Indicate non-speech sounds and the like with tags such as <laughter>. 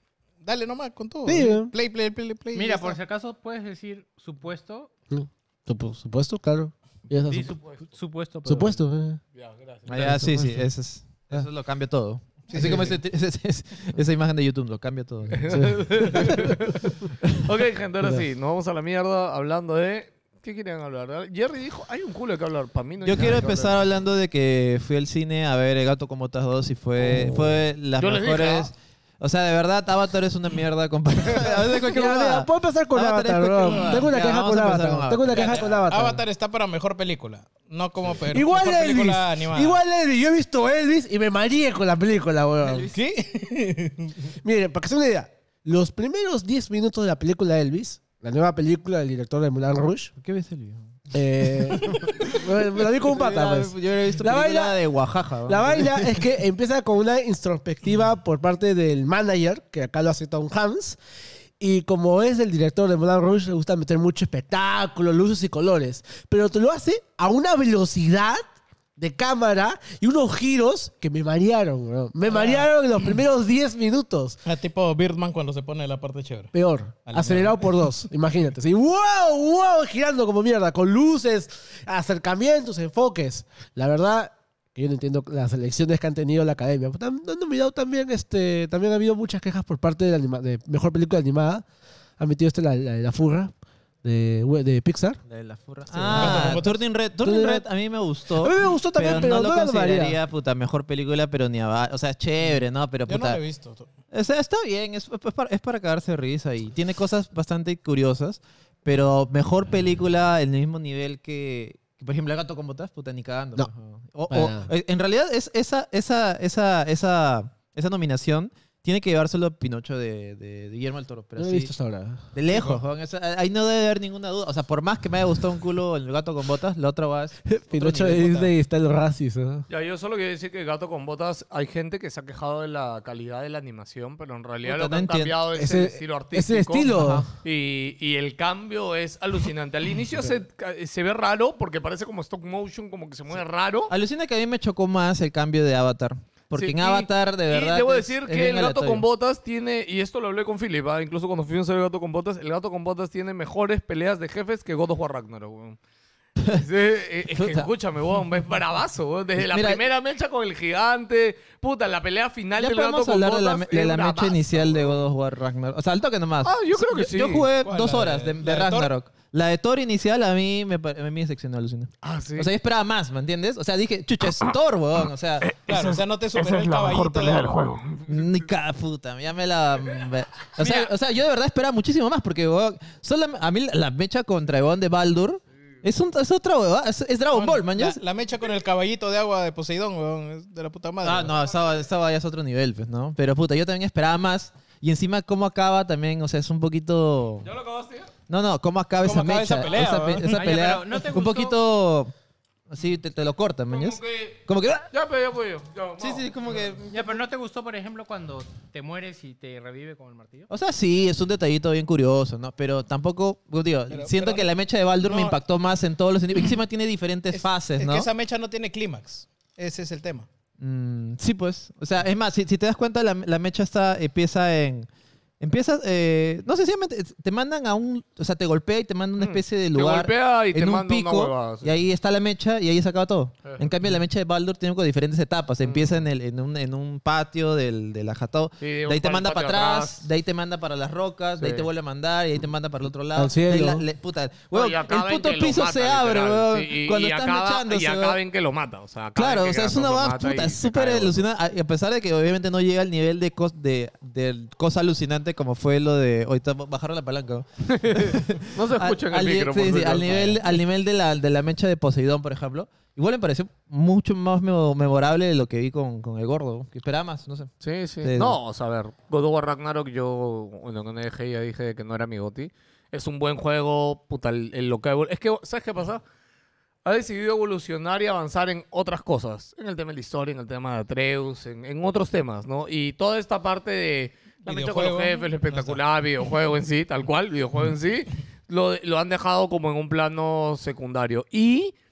Dale nomás con todo. Sí, weón. eh. Play, play, play, play. Mira, ya por si está. acaso puedes decir supuesto. Supo- Supuesto, claro. Ya está, Di sup- supu- supuesto. pero- supuesto. eh. Ah, ya, sí, sí, eso, es- Ah. eso lo cambia todo. Así como <laughs> ese- ese- ese- esa imagen de YouTube lo cambia <laughs> todo. <laughs> Ok, gente, ahora sí, nos vamos a la mierda hablando de ¿Qué querían hablar? Jerry dijo, hay un culo que hablar. Para mí no hay Yo nada quiero que hablar. empezar hablando de que fui al cine a ver El Gato con Botas 2 y fue, Oh. fue las Yo les dije, mejores. ¿ah? o sea, de verdad, Avatar es una mierda <laughs> comparada. A veces <laughs> cualquier Ya, huevada. mira, Puedo empezar con Avatar es Avatar, Ah, cualquier bro. huevada. Tengo una Ya, queja vamos con a empezar Avatar. con Tengo una Avatar. queja con Avatar. Avatar está para mejor película. No como pero Igual mejor Elvis. película animada. Igual Elvis. Yo he visto Elvis y me mareé con la película, weón. ¿Qué? Miren, para que se den una idea. Los primeros 10 minutos de la película Elvis, la nueva película del director de Moulin Rouge, ¿Qué ves el video? eh, <laughs> bueno, me la vi con un pata, pues. <laughs> Yo he visto La la vaina- película de Oaxaca. ¿no? La vaina es que empieza con una introspectiva por parte del manager, que acá lo hace Tom Hanks. Y como es el director de Moulin Rouge, le gusta meter mucho espectáculo, luces y colores. Pero te lo hace a una velocidad de cámara y unos giros que me marearon, bro. Me marearon en los primeros 10 minutos. Ah, tipo Birdman cuando se pone la parte chévere. Peor, A la acelerado por <laughs> dos, imagínate. Así, wow, wow, girando como mierda, con luces, acercamientos, enfoques. La verdad, que yo no entiendo las elecciones que han tenido la academia. Pero tam- han nominado también, este, también ha habido muchas quejas por parte de, la anima- de mejor película animada. Ha metido este la, la, la furra de, de Pixar. La de la furra. Gato Ah, con botas. Turning Red. Turning Red a mí me gustó. A mí me gustó también, pero no, no lo la consideraría, llamaría. puta, mejor película, pero ni a... O sea, es chévere, ¿no? Pero <laughs> Yo no la puta... he visto. O sea, está bien, es, es para, es para cagarse de risa y tiene cosas bastante curiosas, pero mejor película en el mismo nivel que, que, por ejemplo, El gato con botas, puta, ni cagando. No. pues, o- o- Para nada. eh, en realidad, es esa, esa, esa, esa, esa nominación tiene que llevárselo a Pinocho de, de, de Guillermo del Toro, pero No la he así, visto hasta ahora. de lejos, weón, eso- ahí no debe haber ninguna duda. O sea, por más que me haya gustado un culo El gato con botas, la otra va es... <laughs> Pinocho de nivel, puta. Disney está el racis, ¿no? Ya, yo solo quiero decir que Gato con Botas, hay gente que se ha quejado de la calidad de la animación, pero en realidad Puta, lo que no han entiendo. cambiado es el estilo artístico. ese estilo. Ajá. Y, y el cambio es alucinante. Al inicio se, se ve raro porque parece como stop motion, como que se mueve raro. Alucina que a mí me chocó más el cambio de Avatar. Porque Sí, en y- Avatar, de verdad. Y debo es- decir es que bien el gato aleatorio. con botas tiene, y esto lo hablé con Philip, ¿ah? incluso cuando fuimos a ver el gato con botas, el gato con botas tiene mejores peleas de jefes que God of War <laughs> Ragnarok, weón. Sí, eh, es es que Puta. escúchame, weón, es bravazo, weón. Desde la Mira- primera mecha con el gigante, puta, la pelea final Ya del gato podemos con hablar de la, botas. me- de es la una mecha masa, inicial de weón. God of War Ragnarok. O sea, al toque nomás. Ah, yo creo que sí. Yo jugué ¿Cuál? dos ¿La de- horas de, de la de Thor? Ragnarok. La de Thor inicial a mí me, pa- a mí me seccionó alucina. Ah, sí. O sea, yo esperaba más, ¿me entiendes? O sea, dije, chucha, <clears throat> es Thor, weón. O sea, Claro, o sea, no te superó el caballito. del juego. ni cada puta, ya me la... me- o, sea, o sea, yo de verdad esperaba muchísimo más porque, weón, solo a mí la mecha contra Evon de Baldur es, un, es otra, weón. Es, es Dragon Ball, man. ya La, es- la mecha con el caballito de agua de Poseidón, weón. Es de la puta madre. Ah, no, estaba, estaba ya es otro nivel, pues, ¿no? Pero puta, yo también esperaba más. Y encima, cómo acaba también, o sea, es un poquito. ¿Ya lo acabaste? ya? No, no, cómo acaba ¿Cómo esa acaba mecha. esa pelea, esa, pe- weón? esa Oye, pelea. pero ¿no te un gustó? poquito. Así te, te lo cortan, Como mañas. que- Como que. ah, Ya, pero ya fue yo. ya, Sí, vamos. sí, como que. Ya, pero ¿no te gustó, por ejemplo, cuando te mueres y te revive con el martillo? O sea, sí, es un detallito bien curioso, ¿no? Pero tampoco, como digo, Pero- siento pero- que la mecha de Baldur me no. impactó más en todos los sentidos. Encima tiene diferentes Es- fases, es ¿no? que esa mecha no tiene clímax. Ese es el tema. Mm, sí, pues. O sea, es más, si, si te das cuenta, la, la mecha está, empieza en. Empieza, eh, no sencillamente, es- te mandan a un. O sea, te golpea y te manda a una Mm, especie de te lugar. golpea y te en un manda una pico. huevada, sí. Y ahí está la mecha y ahí se acaba todo. Eh. En cambio, la mecha de Baldur tiene como diferentes etapas. Empieza en, el, en, un, en un patio del, de la Jató. Mm. Sí, de un ahí te pa- manda para patio atrás, atrás. De ahí te manda para las rocas. De ahí Sí. te vuelve a mandar. Y ahí te manda para el otro lado. Al cielo. De ahí la- le- puta, No, huevón, y acaba el en puto que lo piso mata, se abre, literal. huevón, Sí, y- Cuando y están acaba- luchándose, Y huevón. acaben que lo mata. O sea, acaba en Claro, que o sea, es Kratos una lo hueá mata y puta se súper cae, huevón. alucinante. A a pesar de que obviamente no llega al nivel de, cos- de, de cosa alucinante como fue lo de. Ahorita bajaron la palanca. ¿no? No <laughs> se escucha en Al- el al- micro, sí, por sí, si al acaso. nivel, al nivel de, la, de la mecha de Poseidón, por ejemplo. Igual me pareció mucho más memo- memorable de lo que vi con, con el gordo. Que esperaba más, no sé. Sí, sí. Sí. No, o sea, a ver, God of War Ragnarok, yo cuando me dejé ya dije que no era mi goti. Es un buen juego, puta, el, el lo que ha evol- Es que, ¿sabes qué pasa? Ha decidido evolucionar y avanzar en otras cosas. En el tema de la historia, en el tema de Atreus, en, en otros temas, ¿no? Y toda esta parte de la mecha con los Videojuego, jefes, lo espectacular, videojuego en sí, tal cual, videojuego en sí, lo, lo han dejado como en un plano secundario. Y...